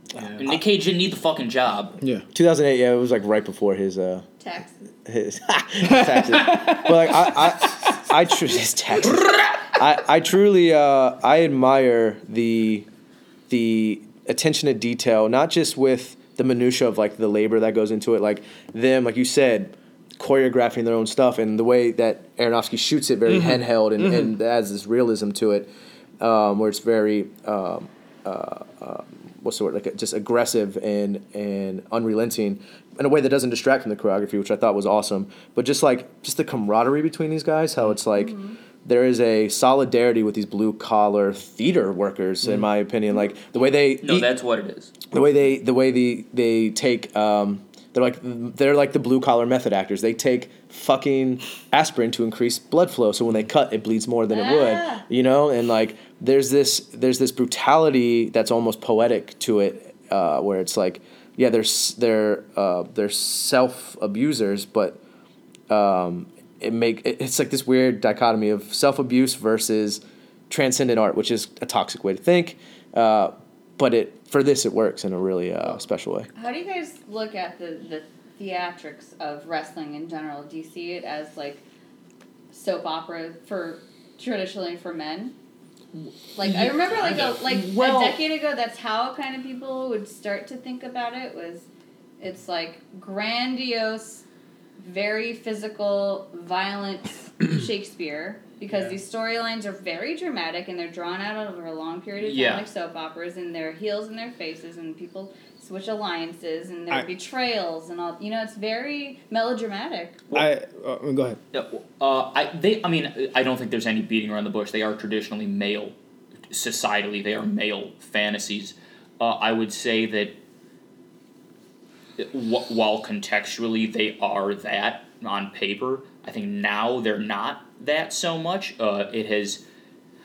And Nick Cage didn't need the fucking job. Yeah. 2008. Yeah, it was like right before his uh Taxes. his taxes. but like I, I, I tru- his taxes. I, I truly, uh, I admire the, the attention to detail, not just with the minutia of like the labor that goes into it, like them, like you said, choreographing their own stuff and the way that Aronofsky shoots it very handheld and, and adds this realism to it, um, where it's very. Um, uh, what's the word like just aggressive and and unrelenting in a way that doesn't distract from the choreography which i thought was awesome but just like just the camaraderie between these guys how it's like there is a solidarity with these blue collar theater workers in my opinion like the way they No, eat- that's what it is. the way they the way the they take um they're like they're like the blue collar method actors. They take fucking aspirin to increase blood flow, so when they cut, it bleeds more than it Ah. would, you know. And like there's this there's this brutality that's almost poetic to it, uh, where it's like yeah they're s- they're uh, they're self abusers, but um, it make it, it's like this weird dichotomy of self abuse versus transcendent art, which is a toxic way to think. Uh, but it for this it works in a really uh, special way. How do you guys look at the, the theatrics of wrestling in general? Do you see it as like soap opera for traditionally for men? Like I remember like a, like Well- a decade ago that's how kind of people would start to think about it was it's like grandiose, very physical, violent Shakespeare because these storylines are very dramatic and they're drawn out over a long period of time Yeah. like soap operas and their heels in their faces and people switch alliances and I- their betrayals and all you know it's very melodramatic I, uh, go ahead. Yeah, Uh, I they I mean I don't think there's any beating around the bush. They are traditionally male, societally they are male fantasies. Uh, I would say that wh- while contextually they are that on paper, I think now they're not that so much. Uh, it has